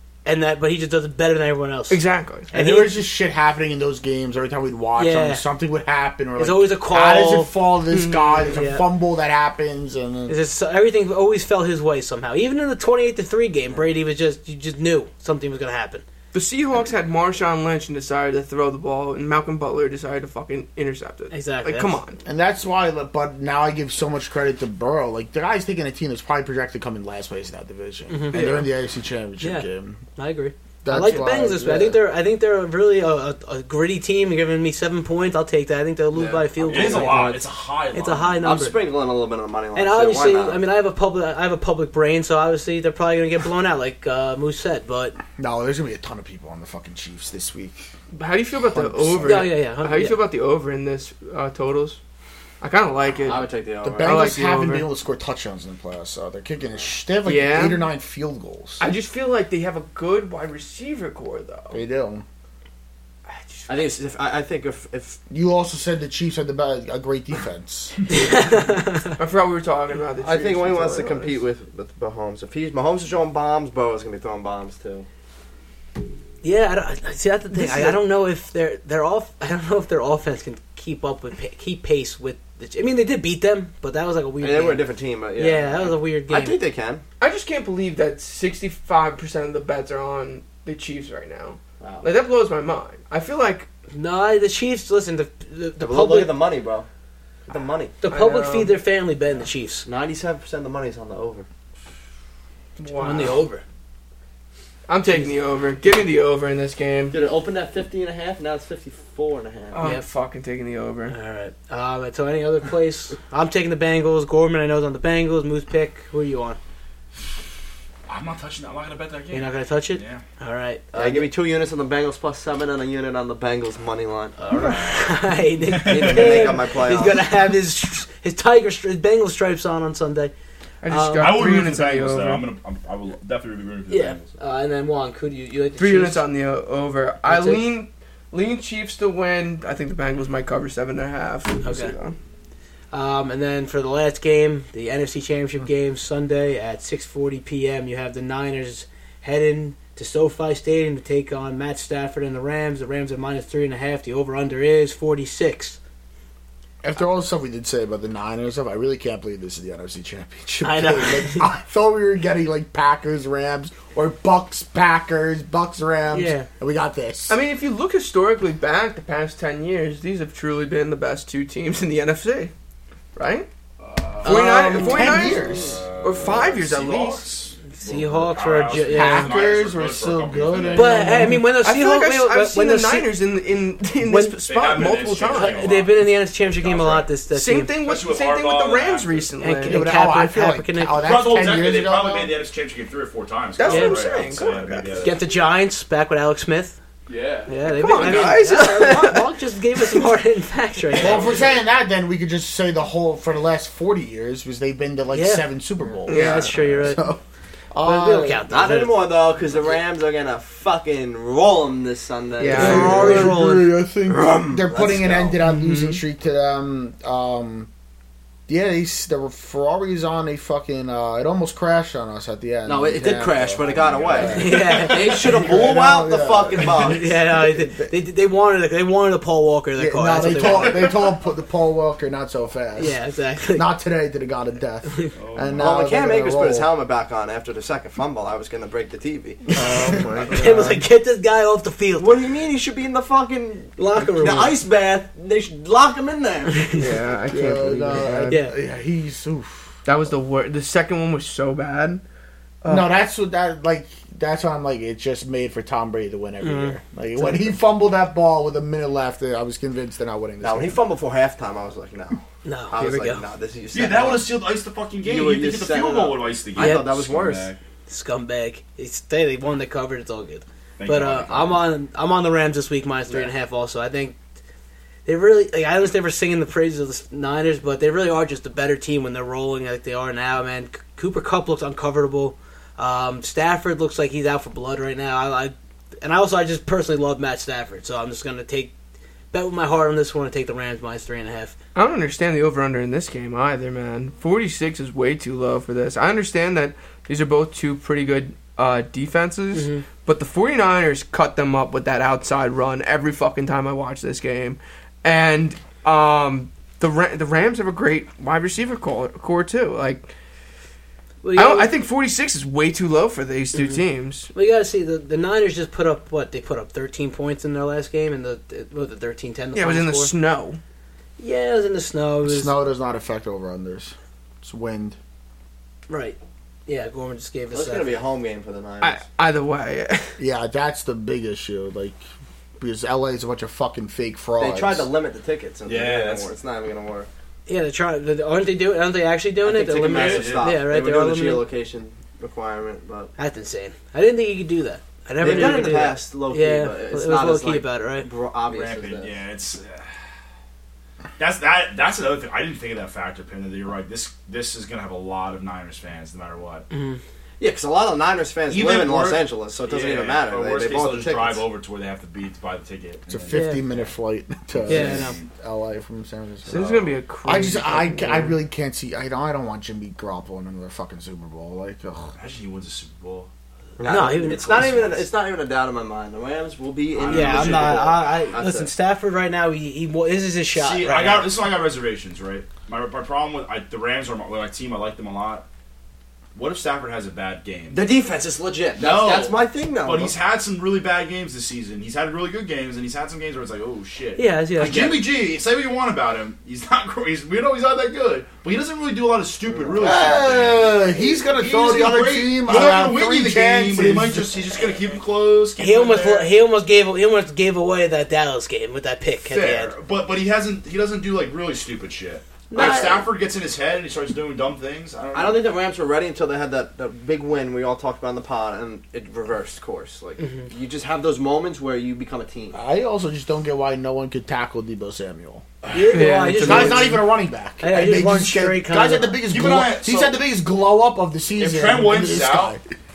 and that, but he just does it better than everyone else. Exactly. And, And there he- was just shit happening in those games every time we'd watch Yeah. them. Something would happen, or There's like, always a call. Mm-hmm. How does it fall to this guy? There's Yeah. a fumble that happens, and then- It's just- so everything always fell his way somehow. Even in the twenty-eight to three game, Brady was just you just knew something was going to happen. The Seahawks had Marshawn Lynch and decided to throw the ball, and Malcolm Butler decided to fucking intercept it. Exactly, Like, come that's- on. And that's why, but now I give so much credit to Burrow. Like, the guy's taking a team that's probably projected to come in last place in that division. And they're in the AFC Championship Mm-hmm. Yeah. game. I agree. I That's like the why, Bengals this way. I yeah. think they're I think they're really a, a, a gritty team. You're giving me seven points. I'll take that. I think they'll lose Yeah. by a field It goal. is a Like, lot. It's a high. It's a line. high I'm number. sprinkling a little bit of money line. And too. Why obviously, not? I mean, I have a public, I have a public brain, so obviously they're probably gonna get blown out, like uh, Moose said. But No, there's going to be a ton of people on the fucking Chiefs this week. How do you feel about the 100%. over? Yeah, yeah, yeah, How do you yeah. feel about the over in this uh, totals? I kind of like it. I would take the The Oh, over. Bengals like the haven't over. been able to score touchdowns in the playoffs, so they're kicking a sh- They have like Yeah. eight or nine field goals. I just feel like they have a good wide receiver core, though. they do. I just- I think it's, if, I, I think if, if You also said the Chiefs had the be- a great defense. I forgot we were talking about the I think Chiefs when he until wants I to compete noticed. with with Mahomes, if he's Mahomes is throwing bombs, Bo is gonna be throwing bombs too. yeah, I don't, I- see that's the thing. I, I don't know if their their off, I don't know if their offense can keep up with pa- keep pace with. The, I mean, they did beat them, but that was like a I weird. mean, they were a game. different team, but yeah, yeah. that was a weird game. I think they can. I just can't believe that 65% of the bets are on the Chiefs right now. Wow. Like, that blows my mind. I feel like no, the Chiefs. Listen, the the, the Look, look public at the money, bro. Look at the money. the I public know. feed their family betting the Chiefs Ninety-seven percent of the money is on the over. on the wow. over. I'm taking the over. Give me the over in this game. Dude, it opened at fifty and a half. Now it's fifty-four and a half. I'm Yeah. fucking taking the over. All right. Um, so any other place? I'm taking the Bengals. Gorman, I know, is on the Bengals. Moose pick. Who are you on? I'm not touching that. I'm not gonna bet that game. You're not gonna touch it. yeah. All right. Uh, give me two units on the Bengals plus seven and a unit on the Bengals money line. All right. Nick Uh, Need to make Payton. up my He's playoff. gonna have his his tiger stri- his Bengal stripes on on Sunday. I just Um, got I will three root for units the on the Bengals over. though. I'm gonna. I'm, I will definitely be rooting for the Yeah, Bengals. uh, and then Juan, could you you like the Three Chiefs? units on the o- over. I That's it. lean, lean Chiefs to win. I think the Bengals might cover seven and a half. We'll see, Okay. though. Um, and then for the last game, the NFC Hmm. Championship game Sunday at 6:40 p.m. You have the Niners heading to SoFi Stadium to take on Matt Stafford and the Rams. The Rams are minus three and a half. The over under is 46. After all the stuff we did say about the Niners and stuff, I really can't believe this is the NFC Championship. I know. game. Like, I thought we were getting like Packers Rams or Bucks Packers Bucks Rams. Yeah. and we got this. I mean, if you look historically back the past 10 years, these have truly been the best two teams in the NFC, right? Uh, 49, Um, 49 ten years. Or five years at least. Seahawks were ju- yeah. Packers were still good. But I mean, when the I feel Seahawks, like I've, I've when seen the the Se- Niners in, in, in When- this They have spot been in multiple this championship. times. Like, they've been in the NFC Championship game a lot. This, this Same team. thing with Especially with same thing with Harbaugh the and Rams Afton. recently. And Yeah, but Kaepernick- oh, I feel Kaepernick- like, oh, Throughout that's the whole 10 decade, years they ago. probably though. made the NFC Championship game three or four times. That's Yeah. what I'm Right, saying. so, Go yeah, ahead. yeah. Get the Giants back with Alex Smith. Yeah. Yeah, they Come on, guys. Mark, Mark just gave us some hard hitting facts right Well, there. if we're saying that, then we could just say the whole for the last forty years because they've been to like Yeah. seven Super Bowls. Yeah, that's true. You're right. So, But uh, we don't count Not those. anymore though, because the Rams are gonna fucking roll them this Sunday. Yeah, Ferrari I agree. rolling. I think they're Let's putting an go. Mm-hmm. end to that losing streak to them. Um, yeah, they, s- the Ferrari's on a fucking. Uh, it almost crashed on us at the end. No, it, it did Yeah. crash, but it got away. Yeah. They should have Yeah, blew no, out the yeah. fucking box. Oh, Yeah, no, they, they, they wanted a, they wanted a Paul Walker in their Yeah, car. no, That's they what told wanted. they told put the Paul Walker not so fast. Yeah, exactly. not today to the god of death. And now Well, they're McCann gonna Akers put his roll. Oh helmet back on after the second fumble. I was gonna break the TV. It was like, get this guy off the field. what do you mean he should be in the fucking Locker room. the ice bath? They should lock him in there. Yeah, I can't Yeah, believe it. no, I- Yeah. yeah. he's oof. That was the worst. The second one was so bad. Uh, no, that's what that like. That's why I'm like, it's just made for Tom Brady to win every Mm-hmm. year. Like when he fumbled that ball with a minute left, I was convinced they're not winning this. Now when he game. fumbled for halftime, I was like, no. No, I here was we like, go. no, this is Yeah, that would have sealed ice the fucking game. You You were would think just the setting field it goal up. would have iced the game. I thought that was worse. Scumbag. Scumbag. It's, they, they won. They covered. It's all good. Thank But uh, God. I'm on I'm on the Rams this week minus three and a half. Also, I think they really like I understand we're singing the praises of the Niners, but they really are just a better team when they're rolling like they are now. Man, C- Cooper Cup looks uncoverable. Um, Stafford looks like he's out for blood right now. I, I and I also I just personally love Matt Stafford, so I'm just gonna take bet with my heart on this one and take the Rams minus three and a half. I don't understand the over under in this game either, man. 46 is way too low for this. I understand that these are both two pretty good uh, defenses, but the 49ers cut them up with that outside run every fucking time I watch this game. And um, the Ra- the Rams have a great wide receiver core, core too. Like Well, I, you don't, know- I think 46 is way too low for these 2 teams. Well, you got to see the the Niners just put up what they put up 13 points in their last game and the what was it 13-10 the Yeah, it was in final the score? snow. yeah it was in the snow. It was, Snow does not affect over unders. It's wind. Right. Yeah, Gorman just gave This us is gonna that. be a home game for the Niners. I, either way, Yeah, that's the big issue. Like because LA is a bunch of fucking fake frauds. they tried to limit the tickets. And Yeah, yeah, that's- it's not even gonna work. yeah, they're trying. they- Aren't they doing? Aren't they actually I doing think it? They're Ticketmaster eliminating- it. stopped. Yeah, right. They They're were doing the eliminating- geolocation requirement, but That's insane. I didn't think you could do that. I never they've knew done you it could in the do that. past, low key. yeah, but it it's was not low as key like, about it, right? bro- obvious as Rampant, that. yeah, it's uh, that's that. That's another thing. I didn't think of that factor, Pin. That you're right. This this is gonna have a lot of Niners fans, no matter what. Yeah, because a lot of Niners fans Even live in Los worse- Angeles, so it doesn't Yeah, even matter. Or They, worst they case, bought they'll the just tickets. drive over to where they have to be to buy the ticket. It's a And- 50 minute flight to Yeah, I know. LA from San so this Francisco. is gonna be a crazy. I just I, fucking I game. really can't see. I don't I don't want Jimmy Garoppolo in another fucking Super Bowl. Like ugh. Imagine he wins a Super Bowl. No, even- it's not even a, it's not even a doubt in my mind. The Rams will be in. Yeah, the I'm Super not. Bowl. I, I That's listen. it. Stafford right now. He, he wa- this is his shot. See, right I got now. this. Is why I got reservations. Right, my, my problem with I, the Rams are my, my team. I like them a lot. What if Stafford has a bad game? The defense is legit. That's, No. that's my thing now. But he's had some really bad games this season. He's had really good games, and he's had some games where it's like, oh shit. Yeah, yeah. Like Jimmy G, say what you want about him, he's not great. He's, we know he's not that good, but he doesn't really do a lot of stupid, really. stupid Uh, he's gonna things. throw He's the other great. team He's not around gonna win three you the game, chances. but he might just he's just gonna keep him close. keep He him almost there. he almost gave he almost gave away that Dallas game with that pick at the fair, end. but but he hasn't he doesn't do like really stupid shit. Like No. Stafford gets in his head and he starts doing dumb things. I don't. Know. I don't think the Rams were ready until they had that, that big win we all talked about in the pod, and it reversed course. Like Mm-hmm. you just have those moments where you become a team. I also just don't get why no one could tackle Debo Samuel. Yeah, Yeah, I it's just- The guy's not even a running back. Yeah, And he's they one get- straight guys kinda- had the biggest. Keep an Glow, eye out, he's so- had the biggest glow up of the season. If Trent and Williams is this out, guy.